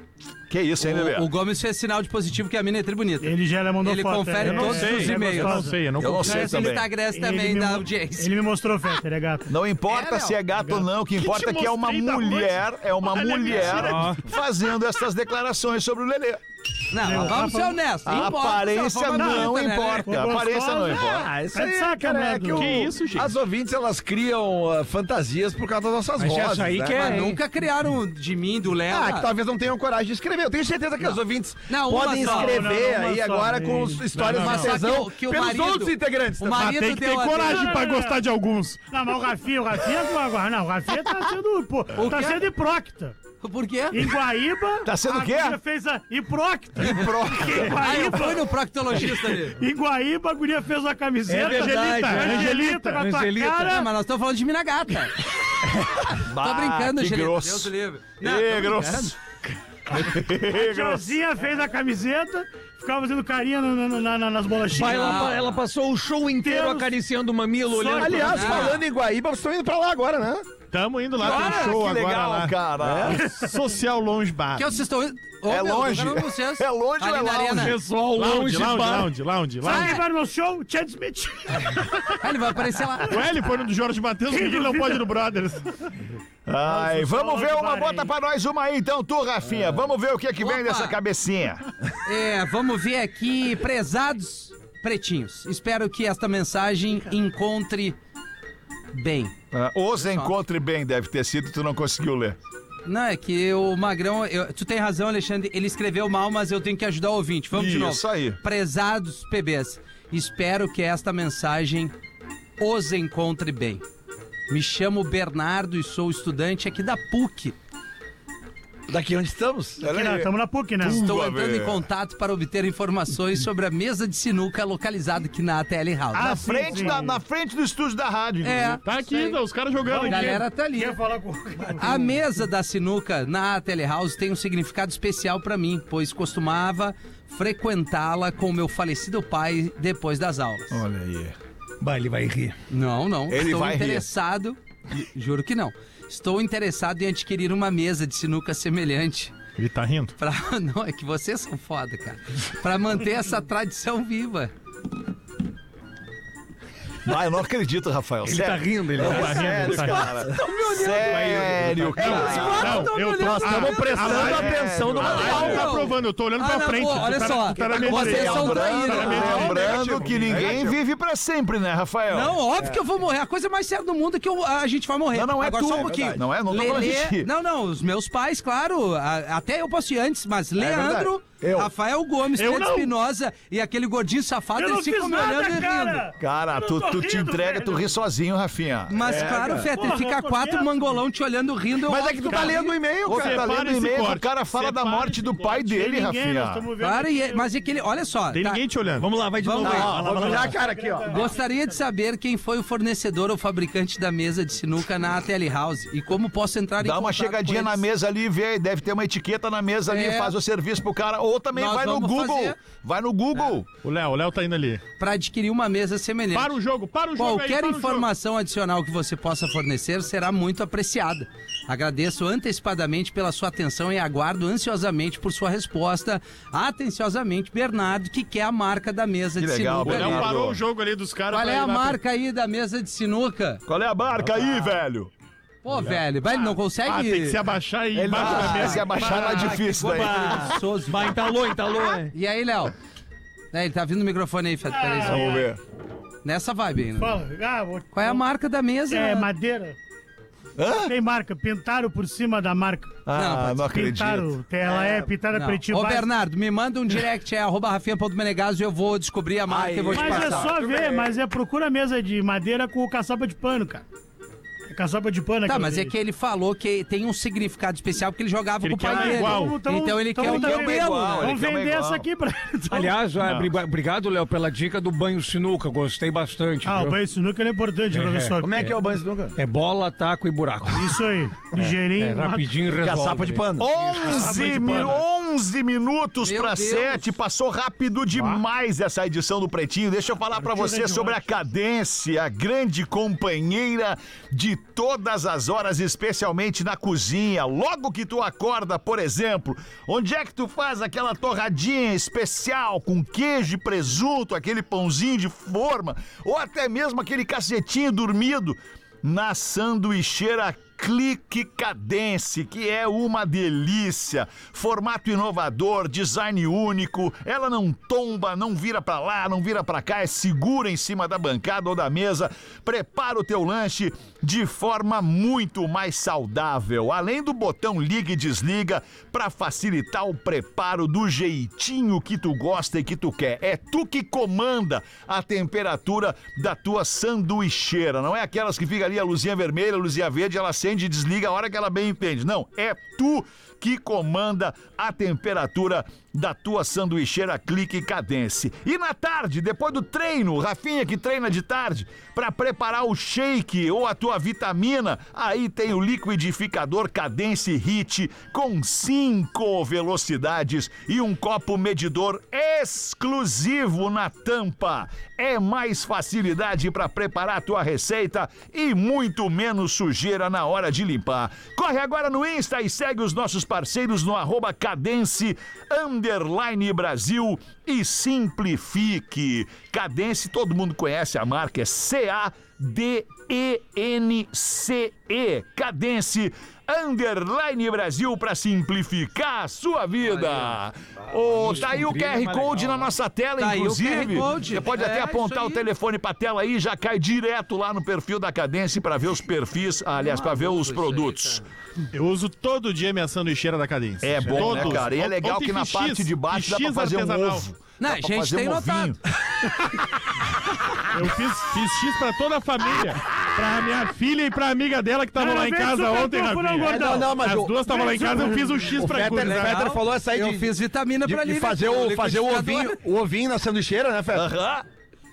Que isso, hein, Lelê? O, o Gomes fez sinal de positivo que a mina é tri bonita. Ele já lhe mandou Ele foto. confere Eu não todos sei, os é e-mails. Eu não gostosa. sei, eu não Eu não confio. sei Esse também. Instagram Ele tá também me da mo- audiência. Ele me mostrou, Fetter, é gato. Não importa É, se é gato ou não, o que importa é que é uma mostrei da mulher, é uma Olha a mulher mentira. fazendo essas declarações sobre o Lelê. Não, mas vamos ser Né? honestos. Tá A importa, só aparência forma não bonita, né, né? importa. A aparência não importa. Ah, isso Tá de aí, sacanagem, cara, é que, Edu. o- Que isso, gente? As ouvintes, elas criam ah, fantasias por causa das nossas Mas vozes, essa aí né? que é. Mas hein? nunca criaram um de mim, do Léo. né? Ah, que tá- talvez não tenham coragem de escrever. Eu tenho certeza que as ouvintes Não, uma podem só. escrever Não, não, uma aí só. agora com Não, os não, histórias não, de não. Só que tesão o- que o pelos marido- outros integrantes. o tá? marido Tem que ter deu a coragem dele. pra gostar de alguns. Não, mas o Rafinha, o Rafinha é agora. Não, o Rafinha tá sendo. Pô, tá quê? sendo hipróquita. Por quê? Em Guaíba. Tá sendo o a quê? guria fez a hipróquita. Em Aí Guaíba. foi Ah, no proctologista ali. Em Guaíba, a guria fez a camiseta. É verdade, Angelita, Angelita, com a tua Angelita. Não, cara. mas nós estamos falando de mina gata. Tô Bah, brincando, Ah, que gente. Deus grosso. livre. Não, tô Que brincando. grosso. A tiazinha fez a camiseta, ficava fazendo carinha na- na- na- na- nas bolachinhas. Mas ela, ela passou o show inteiro Deus. acariciando o mamilo, Só- olhando. Aliás, Ah. falando em Guaíba, vocês estão indo pra lá agora, né? Tamo indo lá, Olha tem show que agora legal, lá. cara. É. Social Lounge Bar. Que vocês estão... Ô, É meu, tô longe. falando com vocês. É longe ou Ali é na longe? arena. Pessoal, Lounge, longe, lounge, bar. lounge, lounge, Sabe lounge. quem vai no meu show? Chad Smith. Ah, ele vai aparecer lá. O L foi no do Jorge Matheus, por que ele não pode ir no Brothers? Ai, vamos ver Lounge uma, Bar, bota hein? pra nós uma aí então, tu, Rafinha. Vamos ver o que é que vem Opa. dessa cabecinha. É, vamos ver aqui, prezados pretinhos. Espero que esta mensagem encontre bem. Ah, Os encontre bem, deve ter sido, tu não conseguiu ler. Não, é que o Magrão, eu- tu tem razão, Alexandre, ele escreveu mal, mas eu tenho que ajudar o ouvinte. Vamos de Isso novo. aí. Prezados PBs, espero que esta mensagem os encontre bem. Me chamo Bernardo e sou estudante aqui da PUC. Daqui onde estamos? Ah, Estamos na PUC, né? Estou Uva, entrando em velho. contato para obter informações sobre a mesa de sinuca localizada aqui na ATL House. Ah, na, sim, frente sim. Da, na frente do estúdio da rádio. É, Tá aqui, sei. tá, os caras jogando. a aqui. galera tá ali. Quer falar com A mesa da sinuca na Telehouse tem um significado especial pra mim, pois costumava frequentá-la com meu falecido pai depois das aulas. Olha aí. Bah, ele vai rir. Não, não. Ele Estou vai rir. interessado. Ju- Juro que não. Estou interessado em adquirir uma mesa de sinuca semelhante. Ele tá rindo. Pra... Não, é que vocês são foda, cara. Pra manter essa tradição viva. Ah, eu não acredito, Rafael. Ele tá sério. É rindo, ele tá Tá rindo, Sério, tá rindo. cara. Sério, cara. Não, tão me eu tô- olhando pra Estamos mim. prestando Ah, atenção no É um é, Ah, material. Não tá não. provando, eu tô olhando Ah, pra não, frente. pô, olha Tu tá- só, tu tá na minha vocês direita. são Lembrando, traíra, né? lembrando que ninguém Negativo. vive pra sempre, né, Rafael? Não, óbvio que eu vou morrer. A coisa mais séria do mundo é que eu- a gente vai morrer. Não, não é Agora, tu, só é um pouquinho. verdade. Não é, não tô falando de ti. Não, não, os meus pais, claro. a- até eu posso ir antes, mas Leandro, É verdade. Eu. Rafael Gomes, Eu Pedro não. Espinosa e aquele gordinho safado, Eu não eles ficam fiz me olhando e nada, rindo. cara. Cara, Eu não tu, tô tu te rindo, entrega, velho. tu ri sozinho, Rafinha. Mas claro, Feta, Porra, fica eu tô quatro quieto. mangolão te olhando, rindo. Mas é que tu tá lendo o e-mail, Ô, cara. cara, tá separa lendo esse e-mail, o corte, cara fala da separa morte esse do corte. pai dele, ninguém, nós Rafinha. estamos vendo Claro, e- aqui. mas é que ele. Olha só. Tem tá- ninguém te olhando. Vamos lá, vai de Vamos novo. lá. Vai, vai, Vamos vai, vai. virar a cara aqui, ó. Gostaria de saber quem foi o fornecedor ou fabricante da mesa de sinuca na ATL House e como posso entrar em Dá uma contato com chegadinha na eles. mesa ali, vê, deve ter uma etiqueta na mesa ali, É. faz o serviço pro cara. Ou também Nós vai no vamos Google. fazer. Vai no Google. O Léo, o Léo tá indo ali. Pra adquirir uma mesa semelhante. Para o jogo, para o jogo aí, Qualquer para o jogo. informação adicional que você possa fornecer será muito apreciada. Agradeço antecipadamente pela sua atenção e aguardo ansiosamente por sua resposta. Atenciosamente, Bernardo, que quer a marca da mesa Que de legal, O sinuca. Léo Bernardo. parou o jogo ali dos caras. tá Qual pra é ir a lá marca aí da mesa de sinuca? Qual é a marca aí, velho? Pô, velho, vai, não consegue. pra- Ah, tem que se abaixar aí tá- embaixo da Ah, mesa. se abaixar lá é difícil daí. Preguiçoso. Vai, entalou, entalou. é. E aí, Léo? É, ele tá vindo o microfone aí, Fred. peraí, só. um Vamos ver. Nessa vibe aí, né? Fala. Ah, vou- Qual é a marca da mesa? É madeira. Tem marca. Pintaram por cima da marca. Ah, Não, não acredito. Pintaram. Ela é, pintada Não. pretinho. Ô, básico. Bernardo, me manda um direct, é arroba rafinha.menegaso e eu vou descobrir a marca e vou te Mas é passar. só ver, mas é procura a mesa de madeira com caçapa de pano, cara. É caçapa de pano Tá, aquilo mas é ali. que ele falou que tem um significado especial porque ele jogava Ele com o é pai quer uma dele. igual. Então ele quer um também- modelo, né? Ele Vamos quer uma vender igual. essa aqui pra. Aliás, ah, briba- obrigado, Léo, pela dica do banho sinuca. Gostei bastante. Ah, o viu? banho sinuca ele é importante, professor. Como é que é o banho nunca? É bola, taco e buraco. Isso aí. Ligeirinho. É, rapidinho resolve. Caçapa de pano. 11, mi- 11 minutos Meu para Deus. 7, passou rápido demais essa edição do Pretinho. Deixa eu falar para você sobre a Cadência, a grande companheira de todas as horas, especialmente na cozinha. Logo que tu acorda, por exemplo, onde é que tu faz aquela torradinha especial com queijo e presunto, aquele pãozinho de forma, ou até mesmo aquele cacetinho dormido na sanduicheira Clique Cadence, que é uma delícia. Formato inovador, design único, ela não tomba, não vira pra lá, não vira pra cá, é segura em cima da bancada ou da mesa. Prepara o teu lanche de forma muito mais saudável. Além do botão liga e desliga para facilitar o preparo do jeitinho que tu gosta e que tu quer. É tu que comanda a temperatura da tua sanduicheira, não é aquelas que fica ali a luzinha vermelha, a luzinha verde, ela acende e desliga a hora que ela bem entende. Não, é tu que comanda a temperatura da tua sanduicheira clique cadence. E na tarde, depois do treino, o Rafinha que treina de tarde, para preparar o shake ou a tua vitamina, aí tem o liquidificador cadence hit com cinco velocidades e um copo medidor exclusivo na tampa. É mais facilidade para preparar a tua receita e muito menos sujeira na hora de limpar. Corre agora no Insta e segue os nossos parceiros no arroba cadence underline Brasil e simplifique. Cadence, todo mundo conhece a marca, é C-A-D-E-N-C-E. Cadence underline Brasil para simplificar a sua vida. Ô, é tá aí o QR Code na nossa tela, Tá aí o inclusive. QR Code. Você pode É, até isso apontar o aí. telefone pra tela aí, já cai direto lá no perfil da Cadence para ver os perfis, Ah, aliás, para ver os isso aí, produtos. Eu uso todo dia minha sanduicheira da cadência. É bom, Todos. né, cara? E é Ontem legal que na fiz parte X, de baixo dá pra X fazer um artesanal. ovo. Não, Dá a pra gente fazer tem um ovinho. notado. Eu fiz, fiz X pra toda a família. Pra minha filha e pra amiga dela que estavam Cara, lá em vem casa super ontem, topo, não, Rafinha. gordão. É, não, não, mas As o- duas estavam lá em casa, eu fiz o X O é pra Fetter, gurizada. o Fetter falou essa aí Eu de, fiz vitamina de- pra de né? Lívia, fazer, cara, o, no fazer o, é liquidificador. ovinho, o ovinho na sanduicheira, né, Fetter? Aham.